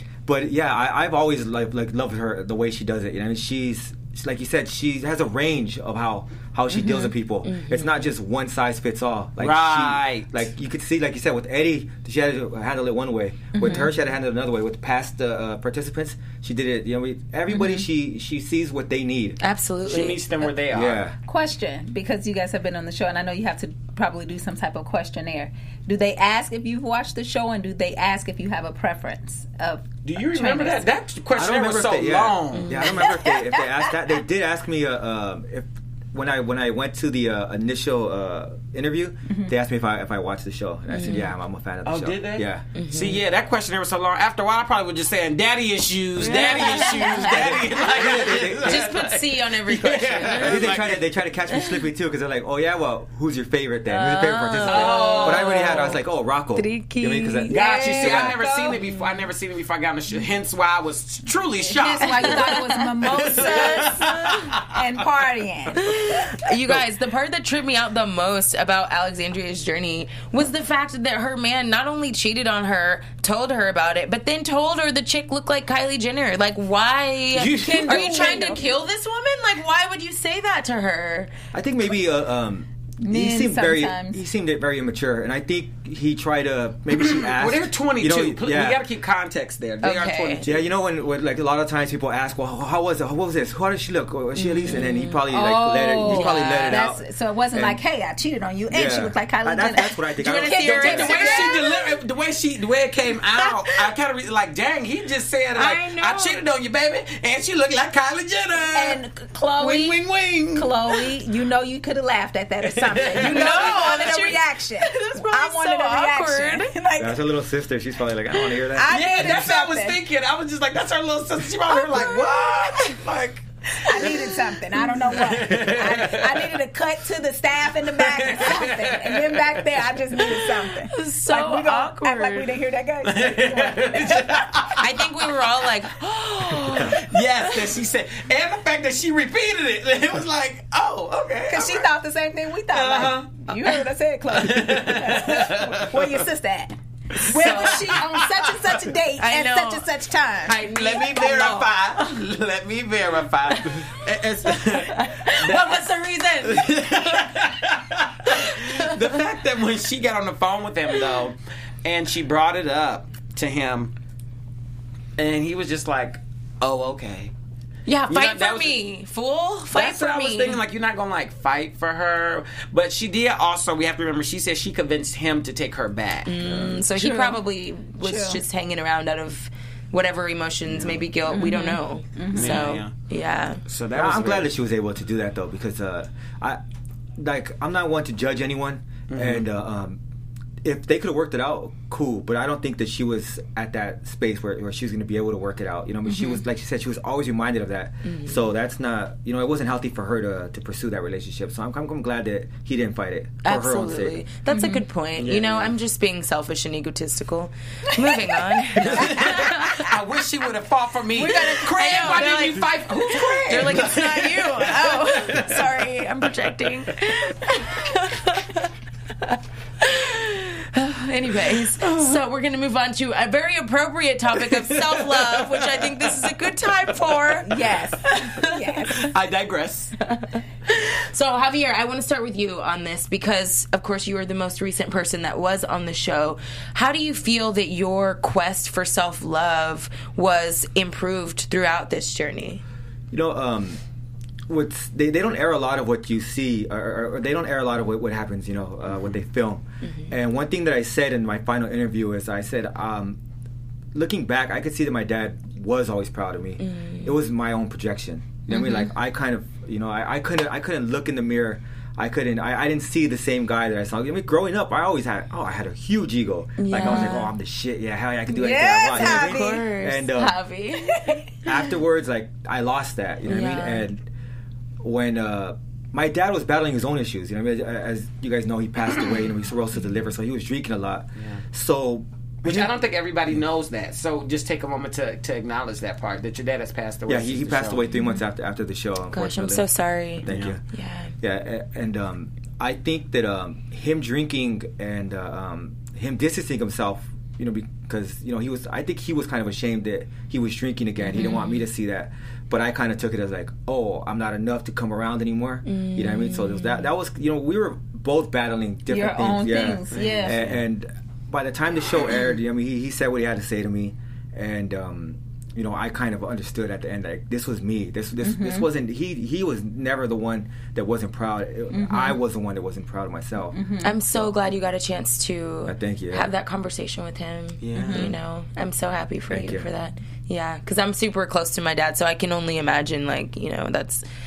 but yeah, I, I've always like like loved her the way she does it. You know, I mean, she's like you said, she has a range of how how she deals with people. It's not just one size fits all. Like Right. She, like you could see, like you said, with Eddie, she had to handle it one way. With her, she had to handle it another way. With past uh, uh, participants, she did it. You know, we, everybody she she sees what they need. Absolutely. She meets them where they are. Yeah. Question, because you guys have been on the show, and I know you have to probably do some type of questionnaire. Do they ask if you've watched the show, and do they ask if you have a preference of? Do you remember trainers? that? That I question remember was so they, yeah. long. Yeah, I don't remember if they, if they asked that. They did ask me uh, um, if when I when I went to the uh, initial uh, interview, they asked me if I if I watched the show, and I said, yeah, I'm, I'm a fan of the Oh, show. did they? Yeah. See, yeah, that questionnaire was so long. After a while, I probably would just saying, "Daddy issues, daddy issues, daddy." Like, Just put C on every question. I think they Like- try to they try to catch me slipping too because they're like, oh yeah, well, who's your favorite then? Who's your favorite participant? But I already had. I was like, oh, Rocco. Tricky. You know what I mean? 'Cause I- Got you. See, Yeah. I never seen it before. I never seen it before I got on the show. Hence why I was truly shocked. That's why you thought it was mimosas and partying. You guys, the part that tripped me out the most about Alexandria's journey was the fact that her man not only cheated on her, told her about it, but then told her the chick looked like Kylie Jenner. Like, why You- are you trying to kill this woman? Like, why would you say that to her? I think maybe uh, um, he Men seemed very he seemed very immature, and I think he tried to maybe she asked. Well, they're 22. You know, yeah. We got to keep context there. They are Okay. 22. Yeah, you know when, when like a lot of times people ask, well, how was it? What was this? How did she look? Was she at least? And then he probably like let it. He probably let it out. So it wasn't And- like, hey, I cheated on you, and she looked like Kylie Uh, Jenner. that's, that's what I think. You I wanna don't- see her The, the way she delivered, the way she, the way it came out, I kind of re- like, dang, he just said like, I know. I, cheated on you, baby, and she looked like Kylie Jenner. and Khloe, wing, wing, wing. Khloe, you know you could have laughed at that or something. You know No, you wanted a reaction. That's probably I wanted so a reaction. like, That's her little sister. She's probably like, I don't want to hear that. I Yeah, that's what I was thinking. I was just like, that's her little sister. She probably like, what? Like, I needed something. I don't know what. I, I needed a cut to the staff in the back or something. And then back there, I just needed something. So like, we gonna awkward. Act like we didn't hear that guy. I think we were all like, oh. yes, that she said, and the fact that she repeated it, it was like, oh, okay. Because she all right. thought the same thing we thought. Uh-huh. Like, you heard what I said, Khloe. Where your sister at? Where was she on such and such a date I at know. such and such time? I need Let me to know. verify. Let me verify. It's- What was the reason? the fact that when she got on the phone with him though, and she brought it up to him, and he was just like, "Oh, okay." Yeah, know, fight that for was- me, fool. Fight That's for what I was thinking. Like you're not gonna like fight for her, but she did. Also, we have to remember. She said she convinced him to take her back. so he probably was True. just hanging around out of whatever emotions, maybe guilt. We don't know. So Yeah, yeah. So that was I'm glad that she was able to do that though, because uh, I like I'm not one to judge anyone, Mm-hmm. and uh, um, if they could have worked it out, cool. But I don't think that she was at that space where, where she was going to be able to work it out. You know, I mean, she Mm-hmm. was like she said, she was always reminded of that. So that's not, you know, it wasn't healthy for her to to pursue that relationship. So I'm, I'm, I'm glad that he didn't fight it for her own Absolutely. sake. That's a good point. you know, I'm just being selfish and egotistical. Moving on. I wish she would have fought for me. We Craig, I know, why didn't you fight? Who's Craig? They're like, it's not you. Oh, sorry. I'm projecting. Anyways, so we're going to move on to a very appropriate topic of self love, which I think this is a good time for. Yes. Yes. I digress. So, Javier, I want to start with you on this because, of course, you are the most recent person that was on the show. How do you feel that your quest for self love was improved throughout this journey? You know, um, what's they, they don't air a lot of what you see, or, or, they don't air a lot of what, what happens. You know, uh, what they mm-hmm. film. Mm-hmm. And one thing that I said in my final interview is I said, um, looking back, I could see that my dad was always proud of me. Mm. It was my own projection. You know what I mean? Mm-hmm. Like I kind of, you know, I, I couldn't I couldn't look in the mirror. I couldn't. I, I didn't see the same guy that I saw. I mean, growing up, I always had. Oh, I had a huge ego. Like I was like, oh, I'm the shit. Yeah, hell yeah, I can do anything Yes, I want. You know I mean? And uh, Javi. afterwards, like I lost that. You know what I mean? And when uh, my dad was battling his own issues, you know, I mean? as you guys know, he passed away. You know, he cirrhosis of the liver, so he was drinking a lot. Yeah. So Which I don't think everybody knows that. So just take a moment to, to acknowledge that part that your dad has passed away. Yeah, he, he passed show. away three months after after the show. Gosh, I'm so sorry. Thank Yeah. you. Yeah. Yeah, and um, I think that um, him drinking and uh, um, him distancing himself, you know, because you know he was. I think he was kind of ashamed that he was drinking again. He didn't want me to see that, but I kind of took it as like, oh, I'm not enough to come around anymore. You know what I mean? So there was that that was you know we were both battling different Your things. own yeah. things, yeah. A- And, by the time the show aired, you know, I mean, he, he said what he had to say to me, and. Um, you know, I kind of understood at the end like this was me. This this Mm-hmm. this wasn't he. He was never the one that wasn't proud. Mm-hmm. I was the one that wasn't proud of myself. I'm so glad you got a chance to Uh, thank you, have that conversation with him. Yeah. You know, I'm so happy for Thank you, you. for that. Yeah, because I'm super close to my dad, so I can only imagine, like, you know, that's